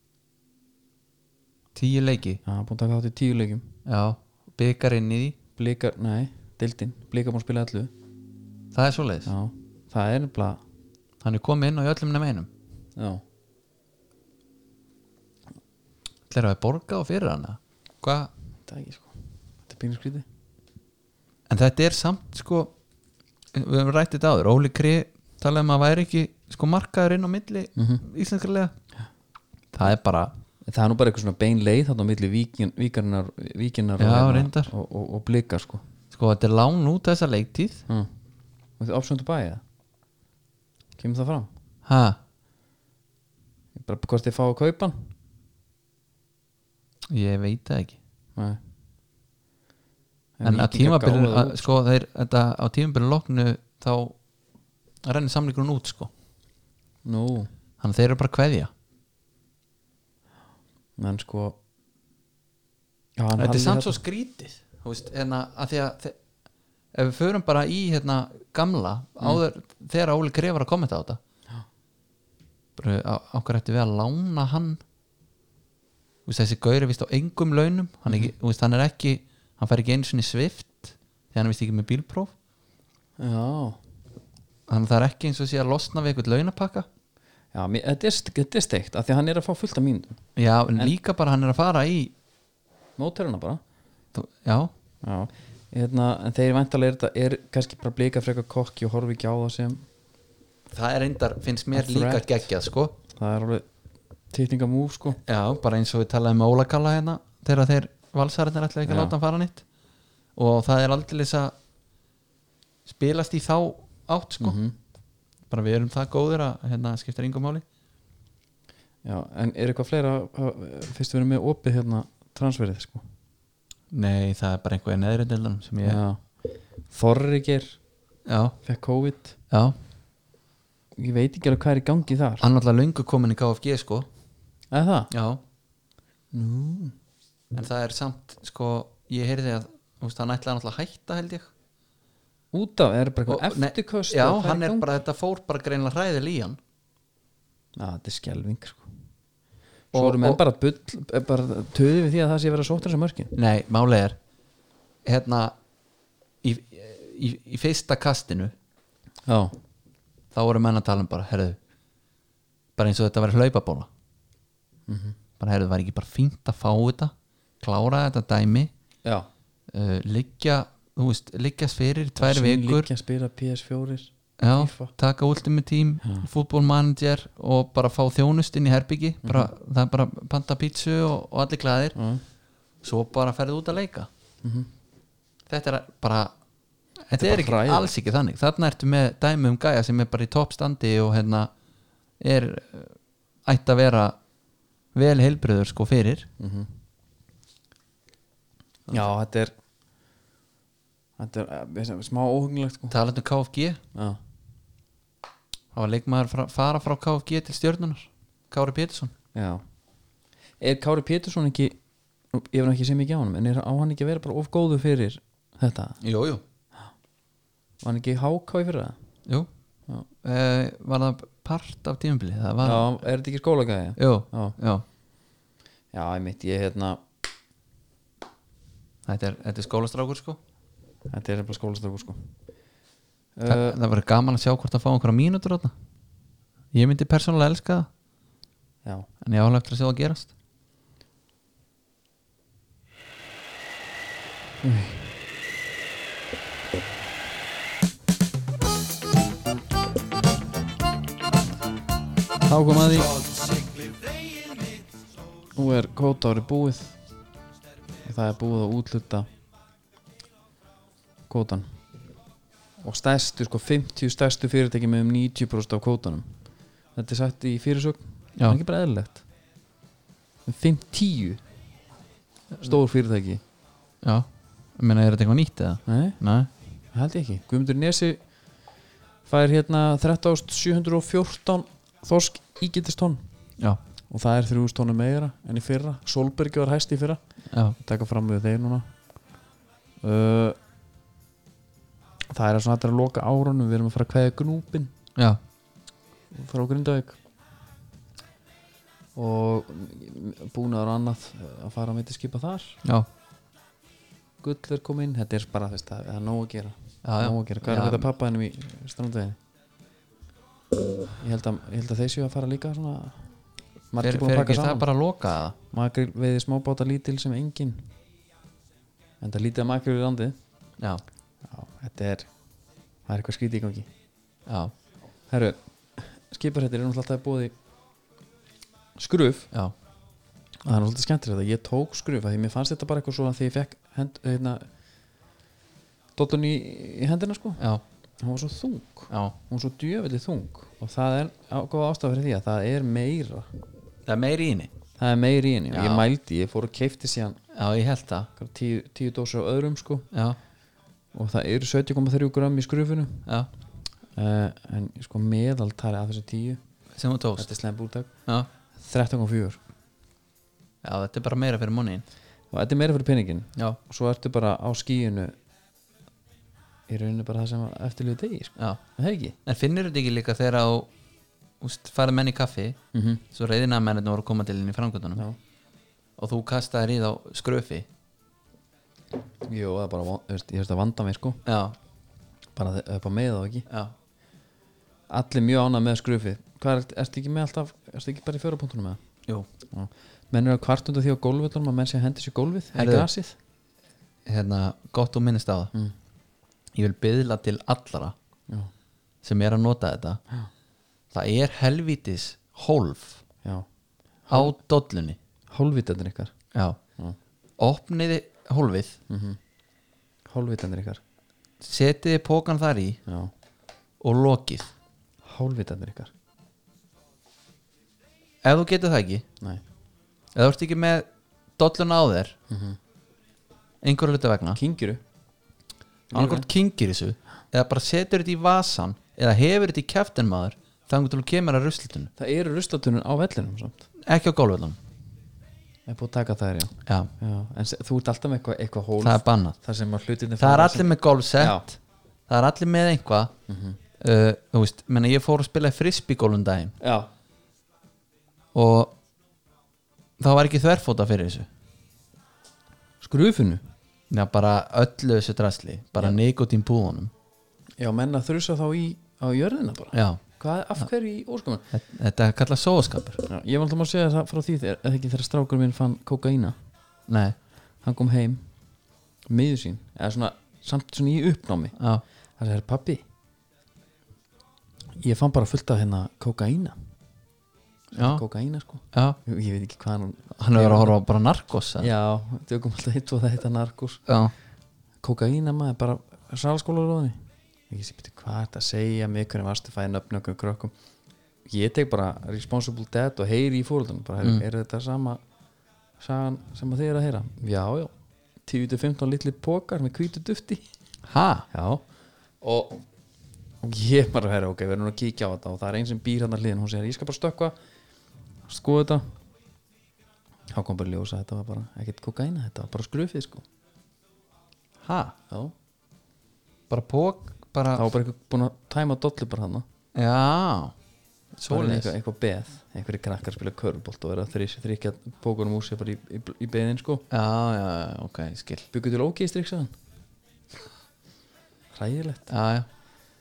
Tíu leiki, Já, hann er búin að taka þátt í tíu leikum já, byggar inn í því blíkar, nei, deildin, blíkar búin að spila allu Það er svoleiðis já, það er nefnilega Hann er komið inn á í öllum nema einum já, Það er að borga og fyrir hana Hva? þetta er ekki sko þetta er pínu skrítið En þetta er samt sko Við höfum rætt þetta áður Óli Kri talaði um að væri ekki sko markaður inn á milli mm -hmm. Það er bara það er nú bara eitthvað svona bein leið þarna á milli víkin, víkarnar, víkinnar Já, og, hérna- reyndar. og, og, og blika sko Sko þetta er lán út þessa leiktíð mm. og þetta er option to buy eða? kemur það fram Ha? Ég bara hvort þið fá að kaupa hann Ég veit það ekki Nei. En á Víkingar tímabilinu gáfu það að- út. sko, þeir, þetta, á tímabilinu loknu þá rennir samlíkurinn út sko nú, Þannig að þeir eru bara að kveðja menn sko já, hann Þetta Halli er samt svo þarna- skrítið þú veist, hérna, að því að þe- ef við förum bara í hérna, gamla áður, þegar Óli Greif var að kommenta á þetta bara á- á okkur ætti við að lána hann þú veist, þessi gaur er vist á engum launum hann, ekki, þú veist, hann er ekki hann fær ekki einu sinni svift því hann er vist ekki með bílpróf já, þannig að það er ekki eins og sé að losna við eitthvað launapakka já mér, þetta, er, st- þetta er steikt af því að hann er að fá fullt af mínum já, en, líka bara hann er að fara í mótæra hana bara þú, já, Já, hérna, en þeir væntalega er þetta er kannski bara blika frekar kokki og horfi ekki á það sem það er reyndar finnst A mér líka threat. geggjað sko það er alveg titningamúf sko Já, bara eins og við talaðum með Óla Kalla hérna þegar þeir valsararnir ætlaði ekki að Já. láta hann fara nýtt og það er aldrei að spilast í þá Mhm. átt sko bara við erum það góðir að hérna skiptir yngum máli Já, en er eitthvað fleira uh, fyrst við erum með opið hérna transferið sko Nei, það er bara einhver í neðri deildanum sem ég Já. Þorriger Já, fekk COVID já ég veit ekki alveg hvað er í gangi þar Hann alltaf löngu komin í KFG sko eða það? Já En það er samt, sko, ég heyrði að Úst, hann ætlaði náttúrulega að hætta held ég Út af, er bara Og- eitthvað nei, eftirköst Já, eða hvað hann í er gangi? bara, þetta fór bara greinlega hræðil í hann Já, þetta er skelving sko Svo Og- eru menn og- bara, bull, eh, bara töðu við því að það sé að vera sóttur sem mörkin Nei, málið er Hérna Í, í, í fyrsta kastinu Já, þá voru menn að tala um bara, herðu bara eins og þetta væri hlaupabóla bara herðu, var ekki bara fínt að fá þetta klára þetta dæmi já uh, liggja, þú veist, liggjast fyrir í tvær vikur, Líkja að spila PS4 já, FIFA. taka ultimate team fútbolmanager og bara fá þjónust inn í herbyggi, bara, það er bara panta pítsu og, og allir glæðir Mhm. Já, Mhm. svo bara ferðu út að leika þetta er bara þetta er bara er ekki, hræðilegt. alls ekki þannig þarna ertu með dæmi um gæja sem er bara í toppstandi og hérna er eh, ætti að vera vel heilbröður sko fyrir já þetta er Þetta er eh, veist það, smá óhugnilegt sko talandi um KFG, Já, það var leikmaður frá, fara frá KFG til stjörnunar Kári Pétursson já Er Kári Pétursson ekki Ég var nú ekki sem ekki á hann En er á hann ekki að vera bara of góðu fyrir þetta jú, jú, Var hann ekki háká í fyrir það? jú. Já. Eh, var það part af tímabili það var, Já, er þetta ekki skólagæði? jú, Já, já já einmitt, ég hérna þetta er, þetta er skólastrákur sko Þetta er bara skólastofu sko Þa, uh, það verður gaman að sjá hvort að fá einhverja mínútur þarna ég myndi persónulega elska það Já, en ég álega eftir að sjá að gerast þá kom að því Nú er kótaári búið og það er búið að útluta kótan og stærstu, sko 50 stærstu fyrirtæki með um 90% af kótanum Þetta er sagt í fyrirsögn Já. það er ekki bara eðlilegt Um 50 stór fyrirtæki já, ég meina er þetta eitthvað nýtt eða? Nei nei, Það held ég ekki Guðmundur Nesi fær hérna 13.714 þorsk ígitistón já, og það er 3.000 tónum meira enn í fyrra Solbergi var hæst í fyrra já, Ég taka fram við þeir núna uh, Það er svona hægt að loka árunum við erum að fara að kveða gnúpin já frá Grindavík og búnaður og annað uh, að fara að mitt skipa þar já, gull er komið inn, þetta er bara þess að það er nóg að gera já, já. Nóg að gera. Hvað er Já. þetta pappa hennum í strandvegin? Ég held að, ég held að þeir séu að fara líka svona fer, margir búin fer að ekki pakka það saman bara... bara að loka það Makril veiði smábáta lítil sem engin En það lítið að makril í landið já, Já, þetta er Það er eitthvað skrítið í gangi já, Herru, skiparhættir er náttúrulega alltaf búið í skruf já, Það er náttúrulega skemmtir þetta Ég tók skruf að því mér fannst þetta bara eitthvað svo að því ég fekk hend, hérna, Dottun í, í hendina sko já, Hún var svo þung já hún er svo djöfelli þung og það er á- góð ástæða fyrir því að það er meira það er meiri í henni það er meira í henni og Já. ég mældi, ég fór og keipti síðan já, ég held það einhverjar tíu, tíu dósir á öðrum sko já, og það eru 70,3 gram í skrufinu já, uh, en sko meðaltari af þessu tíu sem þú tókst þetta er slemm búrtak já, 13,4 já, þetta er bara meira fyrir munnin og þetta er meira fyrir peningin já, og svo ertu bara á skíinu í rauninu bara það sem eftirlið degi sko. já Er það ekki En finnir þetta ekki líka þegar á úst, farið menn í kaffi mm -hmm. svo reyðina mennirna voru að koma til inn í framgöndunum Já. og þú kastaðir í þá skröfi Jú, það er bara, von- þú veist, ég veist að vanda mig sko já, bara þe- upp á meða og ekki já, allir mjög ánað með skrufið hvað er, ertu ekki með alltaf, ertu ekki bara í fjórapunktunum með jú það? menn eru að kvartunda því á gólvöldunum að menn sé að hendi sér í gólfið eða Herðu. grasið hérna, gott og minnist á það Mm. ég vil byðla til allara já, sem er að nota þetta Já. það er helvítis hólf já, á dollunni hálfvitandir ykkar já, Já. opniði hólfið mm -hmm. hálfvitandir ykkar setiði pókan þar í já, og lokið hálfvitandir ykkar ef þú getur það ekki Nei. ef þú ert ekki með dolluna á þér mm einhverju hluta vegna Kinguru annarkort kynkir þessu eða bara setur þetta í vasan eða hefur þetta í kæftin maður þannig til þú kemur að ruslutun Það eru ruslatunum á vellinum samt ekki á gólfvöldum Það er búið að taka þær, já, Já, já. En se- þú ert alltaf með eitthvað, eitthvað hólf það er bannað Þar sem að hlutinni það er allir með Já. golfsett það er allir með einhvað uh, þú veist, menna ég fór að spila frisbygólfum daginn Já, og það var ekki þverfóta fyrir þessu skrufinu Já, bara öllu þessu drasli bara nikotín búðunum Já, menna þrusa þá í, á jörðina bara Já, Hvað, af hverju í óskumann þe- þetta er kallað sóaskapur Já, ég var alltaf að segja það frá því þegar, eða ekki þegar strákur minn fann kokaína Nei, hann kom heim miður sín, eða svona samt svona í uppnámi já, það segir pappi ég fann bara fullt af hérna kokaína já, kokaína sko, já ég, ég veit ekki hvað hann Hann er að horfa á bara narkos eða? já, tökum alltaf hitt og það heita narkos já, kokaína maður, bara salskólaróðinni ég sé betur hvað er þetta að segja mig hvernig varstu fæðin öfn okkur krökkum ég tek bara responsible dead og heyri í fórhaldunum bara, mm. er þetta sama sagan sem að þið er að heyra já, já, 10-15 litli pokar með hvítu dufti ha, já, og og ég bara herra, ok, við erum nú að kíkja á þetta og það er einn sem býr hann að hliðin, hún segir ég skal bara stökkva, skoða þetta þá kom bara í ljós að þetta var bara ekkert kokaina, þetta var bara skrufið sko, ha já Bara pók, bara Það var bara eitthvað búin að tæma dollu bara hann Já, eitthvað, svoleiðis eitthvað beð, einhverju krakkar spila körbolt og er að þrýs, þrýkja bókunum úr sér bara í, í, í beðin sko Já, já, já, ok, ég skil Byggur til ógeistrik sagðan Hræðilegt Já, já,